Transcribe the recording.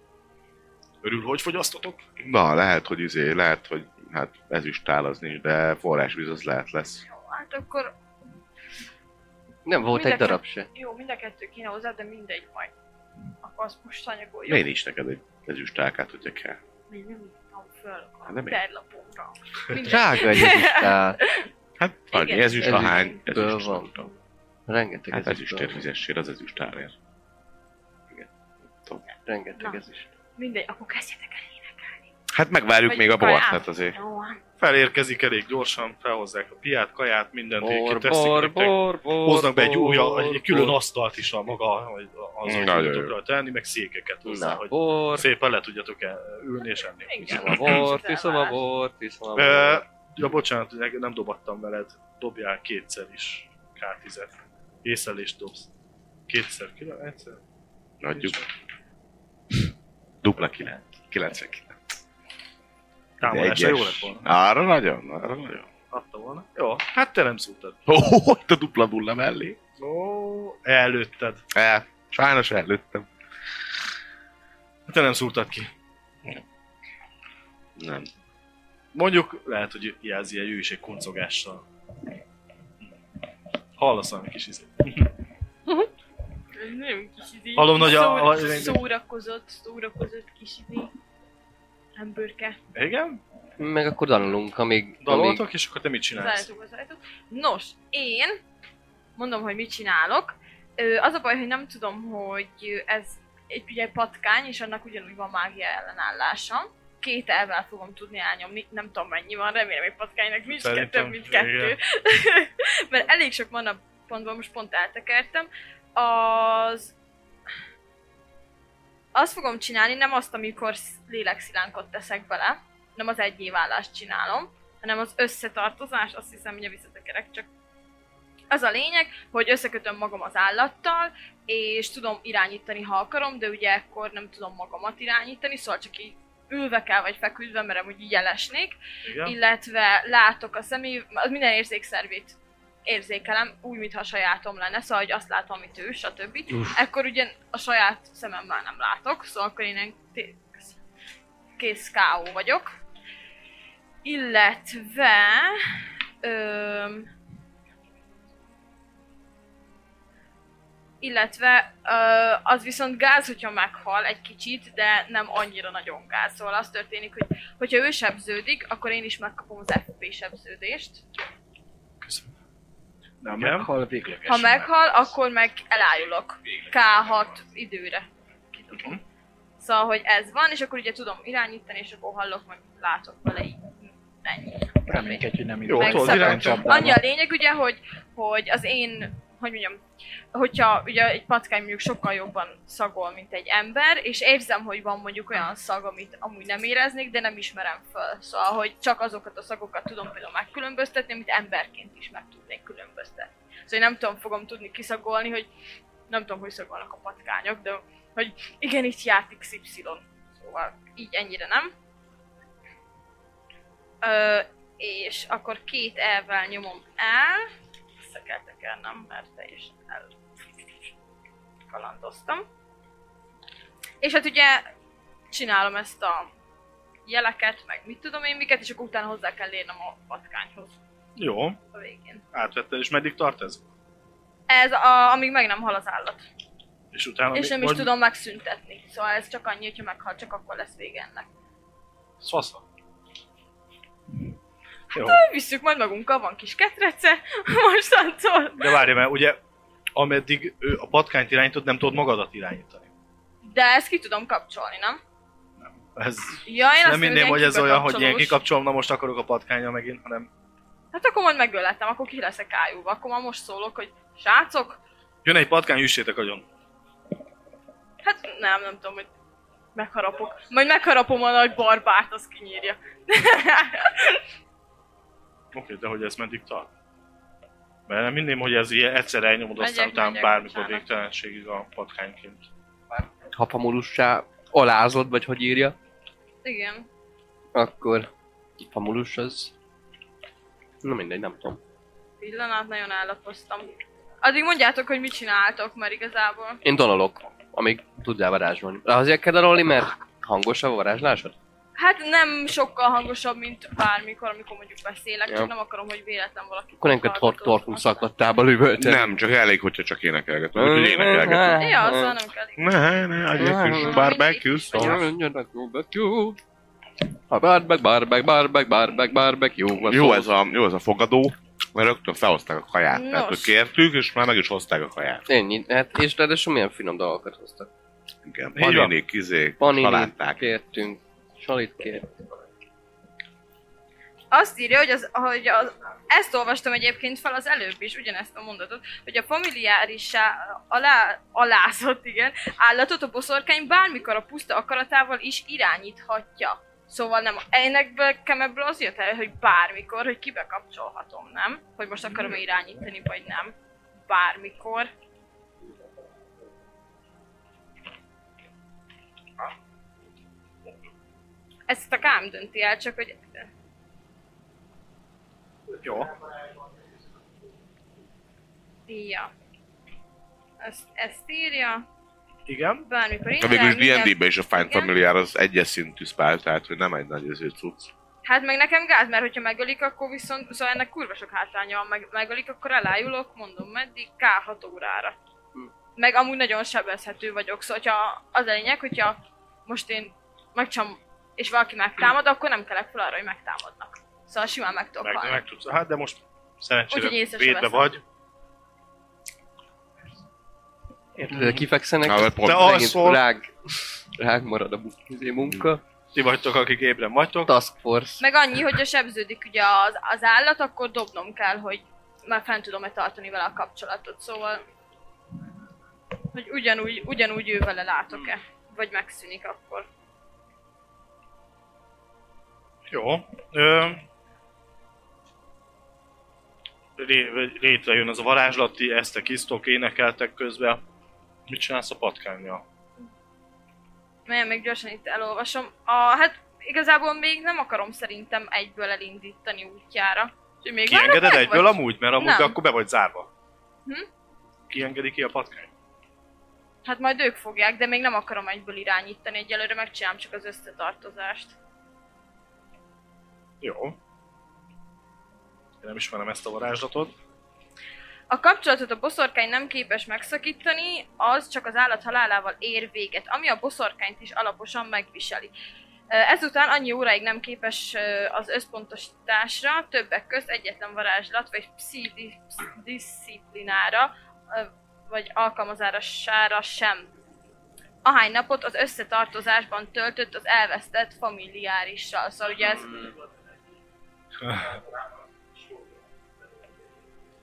Örül, hogy fogyasztotok. Na, lehet, hogy izé, lehet, hogy hát ezüstál az nincs, de forrásvíz az lehet lesz. Jó, hát akkor Nem volt egy Mindenki- darab se. jó, mind a kettő kéne hozzá, de mindegy majd. Akkor azt most anyagoljuk. Én is neked egy ezüstálkát, hogyha kell. Még nem írtam föl Hát a nem én. terlapomra. Mindegy. Drága egy ezüstál. Hát, annyi Igen. ezüst, ahány Ezüstből ezüst. van. nem tudom. Rengeteg Hát ezüstből ezüstért van. fizessél az ezüstálért. Rengeteg Na. ezüst. Mindegy, akkor kezdjetek el énekelni. Hát megvárjuk Vagy még a bort, kaját. hát azért. Jó, Felérkezik elég gyorsan, felhozzák a piát, kaját, mindent Bor, így kiteszik bor, nektek. bor, bor, Hoznak be egy bor, új, egy külön bor. asztalt is a maga, hogy az Nagyon hogy jó. tudtok rajta tenni, meg székeket hozzá, Na, hogy bor, szépen le tudjatok el ülni és enni. Igen. iszom a bort, iszom a bort, iszom a Ö, bort. ja, bocsánat, ne- nem dobattam veled. Dobjál kétszer is K10-et. Észlelést dobsz. Kétszer, kilenc, egyszer? Adjuk. Dupla 9. 99. Támadásra jó lett volna. Arra nagyon, arra nagyon. Adta volna. Jó, hát te nem szúrtad. Ó, oh, itt a dupla nulla mellé. Ó, előtted. E, sajnos előttem. Te nem szúrtad ki. Nem. Mondjuk lehet, hogy jelzi egy ő is egy kuncogással. Hallasz valami kis izét. Ez nagyon kis idő. Hallom, nagy a- Szóra- a- Szórakozott, szórakozott kis izé. idő. Hambőrke. Igen? Meg akkor dalolunk, amíg... amíg- Daloltok, és akkor te mit csinálsz? Zárjátok, zárjátok. Nos, én mondom, hogy mit csinálok. Ö, az a baj, hogy nem tudom, hogy ö, ez egy ugye patkány, és annak ugyanúgy van mágia ellenállása. Két elvel fogom tudni elnyomni, nem tudom mennyi van, remélem, hogy patkánynak nincs Szerintem, kettő, mint kettő. igen. Mert elég sok mana pontból most pont eltekertem. Az... Azt fogom csinálni, nem azt, amikor sz- lélekszilánkot teszek bele, nem az egyévállást csinálom, hanem az összetartozás, azt hiszem, hogy visszatekerek, csak az a lényeg, hogy összekötöm magam az állattal, és tudom irányítani, ha akarom, de ugye ekkor nem tudom magamat irányítani, szóval csak így ülve kell, vagy feküdve, mert amúgy így elesnék, Igen? illetve látok a személy, az minden érzékszervét érzékelem, úgy, mintha a sajátom lenne, szóval, hogy azt látom, amit ő, stb. Uff. Ekkor ugyan a saját szememmel nem látok, szóval akkor én ilyen té- kész K.O. vagyok. Illetve... Öm, illetve ö, az viszont gáz, hogyha meghal egy kicsit, de nem annyira nagyon gáz. Szóval az történik, hogy hogyha ő sebződik, akkor én is megkapom az FP sebződést. Köszönöm. Na, Igen. meghal véglegesen. Ha meghal, akkor meg elájulok. K6 időre. Kidobom. Szóval, hogy ez van, és akkor ugye tudom irányítani, és akkor hallok, meg látok vele így. Ennyi. Reménykedj, hogy nem Jó, Meg tudod, szabad. iránycsapdába. Annyi a lényeg ugye, hogy, hogy az én, hogy mondjam, hogyha ugye egy patkány mondjuk sokkal jobban szagol, mint egy ember, és érzem, hogy van mondjuk olyan szag, amit amúgy nem éreznék, de nem ismerem föl. Szóval, hogy csak azokat a szagokat tudom például megkülönböztetni, amit emberként is meg tudnék különböztetni. Szóval én nem tudom, fogom tudni kiszagolni, hogy nem tudom, hogy szagolnak a patkányok, de hogy igen, itt járt XY. Szóval így ennyire nem. Ö, és akkor két elvel nyomom el. Vissza kell tekernem, mert teljesen el kalandoztam. És hát ugye csinálom ezt a jeleket, meg mit tudom én miket, és akkor utána hozzá kell érnem a patkányhoz Jó, a végén. átvette, és meddig tart ez? Ez a, amíg meg nem hal az állat. És utána... és mi- nem is vagy- tudom megszüntetni. Szóval ez csak annyi, hogyha meghal, csak akkor lesz vége ennek. Fasza. Jó, Visszük majd magunkkal, van kis ketrece, mostantól. de várj, mert ugye ameddig ő a patkányt irányítod, nem tudod magadat irányítani. De ezt ki tudom kapcsolni, nem? Ez Ja, én azt nem hiszem, inném, ilyen hogy ez olyan, hogy ilyen kikapcsolós. kikapcsolom, na most akarok a patkánya megint, hanem Hát akkor majd megölhetem, akkor ki leszek ájúva. Akkor már most szólok, hogy srácok, jön egy patkány, üssétek agyon. hát nem, nem tudom, hogy megharapok. Majd megharapom a nagy barbárt, az kinyírja. Oké, de hogy ez meddig tart? Mert nem minném, hogy ez ilyen egyszer elnyomod, aztán Megyek, utána megyek, bármikor bocsánat. végtelenségig a patkányként. Hapamulussá alázod, vagy hogy írja, Igen. akkor famulus az... Na mindegy, nem tudom. Pillanat, nagyon állapoztam. Addig mondjátok, hogy mit csináltok, mert igazából... Én dalolok, amíg tudjál varázsolni. De azért kell dalolni, mert hangos a varázslásod? Hát nem sokkal hangosabb, mint bármikor, amikor mondjuk beszélek, Ja. csak nem akarom, hogy véletlen valaki... Akkor nem kell tor- hallgató. torkunk szakadtába lövölteni. Nem, csak elég, hogyha csak énekelgetem. Úgyhogy énekelgetem. Ja, azzal nem kell. Ne, ne, adjak is barbecue sauce. Barbecue. Szóval- A barbek, barbek, barbek, barbek, barbek, jó van. Jó ez, a, jó ez a fogadó, mert rögtön felhozták a kaját. Tehát, hogy Nos. kértük, és már meg is hozták a kaját. Ennyi, hát és ráadásul milyen finom dalokat hoztak. Igen, izé, Így van. paninék, izék, Paninit salátták. kértünk, salit kértünk. Azt írja, hogy, az, hogy az, ezt olvastam egyébként fel az előbb is, ugyanezt a mondatot, hogy a familiárissá alá, alázott, igen, állatot a boszorkány bármikor a puszta akaratával is irányíthatja. Szóval nem, ennek nekem ebből az jött el, hogy bármikor, hogy kibe kapcsolhatom, nem? Hogy most akarom irányítani, vagy nem. Bármikor. Ezt a kám dönti el, csak hogy Jó. Ja. Ezt, ezt írja, Igen. bármikor De végül is innen, minden... D&D-ben is a Fine Igen. Familiar az egyes szintű spell, tehát hogy nem egy nagy ező cucc. Hát meg nekem gáz, mert hogyha megölik, akkor viszont, szóval ennek kurva sok hátránya van, meg, megölik, akkor elájulok, mondom, meddig, K6 órára. Meg amúgy nagyon sebezhető vagyok, szóval hogyha az a lényeg, hogyha most én megcsam, és valaki megtámad, akkor nem kelek fel arra, hogy megtámadnak. Szóval simán meg tudok Meg, halni. meg tudsz. Hát, de most Úgyhogy szerencsére észre se védve veszem. vagy. Érted, kifekszenek, Na, mert az pont Te alszol. egész rág, rág marad a bu- izé munka. Ti vagytok, akik ébren vagytok. Task Force. Meg annyi, hogy ha sebződik ugye az, az állat, akkor dobnom kell, hogy már fent tudom-e tartani vele a kapcsolatot, szóval... Hogy ugyanúgy, ugyanúgy ő vele látok-e, vagy megszűnik akkor. Jó. Ö, ré- létrejön az a varázslat, ti eztek, isztok, énekeltek közben. Mit csinálsz a patkányjal? Melyen még gyorsan itt elolvasom. A, hát igazából még nem akarom szerintem egyből elindítani útjára. Úgyhogy még Kiengeded várok meg, egyből vagy- amúgy? Mert amúgy Nem. akkor be vagy zárva. Hm? Kiengedi ki a patkány? Hát majd ők fogják, de még nem akarom egyből irányítani, egyelőre megcsinálom csak az összetartozást. Jó. Én nem ismerem ezt a varázslatot. A kapcsolatot a boszorkány nem képes megszakítani, az csak az állat halálával ér véget, ami a boszorkányt is alaposan megviseli. Ezután annyi óráig nem képes ö, az összpontosításra, többek közt egyetlen varázslat vagy pszichidisziplinára vagy alkalmazására sem. Ahány napot az összetartozásban töltött az elvesztett familiárissal. Szóval ugye ez